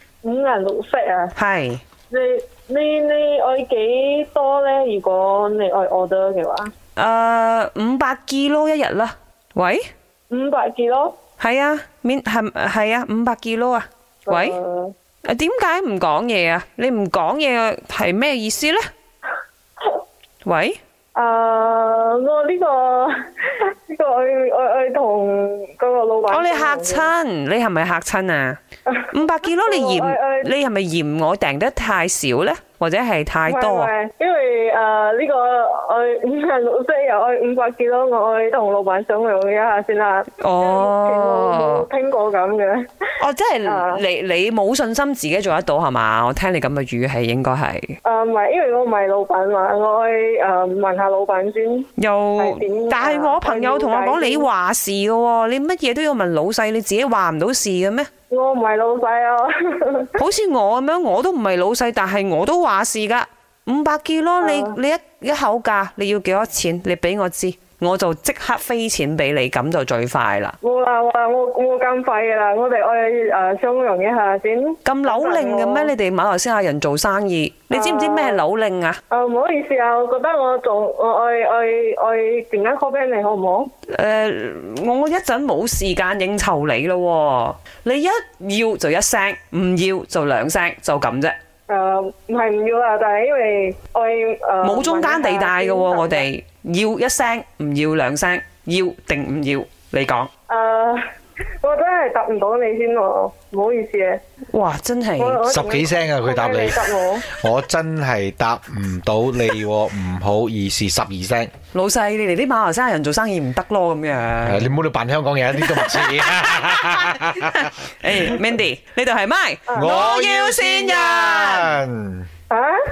五顏六色啊！係你你你愛幾多咧？如果你愛 order 嘅話，誒五百 G 咯一日啦，喂，五百幾咯。係啊，面係係啊五百 G 咯啊，喂，呃誒點解唔講嘢啊？你唔講嘢係咩意思呢？喂，à, 啊！我呢 個呢個我我我同嗰個老闆，哦我你嚇親，你係咪嚇親 啊？五百 G 咯，你嫌我我你係咪嫌我訂得太少呢？或者係太多唔啊？係唔係因為誒呢、個我 五顏六色又我五百幾咯，我去同老闆商量一下先啦。哦冇，聽過咁嘅，哦，即啊係你你冇信心自己做得到係嘛？我聽你咁嘅語氣應該係誒唔係，因為我唔係老闆嘛，我去誒、問下老闆先。又係點，啊但係我朋友同我講係點你話事嘅喎，你乜嘢都要問老細，你自己話唔到事嘅咩？我唔係老細 啊，好似我咁樣，我都唔係老細，但係我都話事㗎。五百幾咯，你啊你一一口價，你要幾多錢？你俾我知，我就即刻飛錢俾你，咁就最快啦。冇啦冇啦，我冇咁快噶啦，我哋我去誒商量一下先。咁扭令嘅咩？我你哋馬來西亞人做生意，你知唔知咩係扭令啊？誒唔好意思啊，我覺得我仲我我我我突然間 call 俾你好唔好？誒、呃我一陣冇時間應酬你咯喎，你一要就一聲，唔要就兩聲，就咁啫，誒唔係唔要啦，但係因為我誒冇中間地帶嘅喎，我。問一下先哋要一聲，唔要兩聲，要定唔要？你講，誒，我真係答唔到你先喎，唔好意思啊。哇，真係我我十幾聲啊佢答你你答我。我真係答唔到你喎，唔好意思，十二聲。老細，你哋啲馬來西亞人做生意唔得咯咁樣。誒你唔好你扮香港人，一啲都唔似。 誒、m a n d y 呢度係咪？ 我要先人。啊？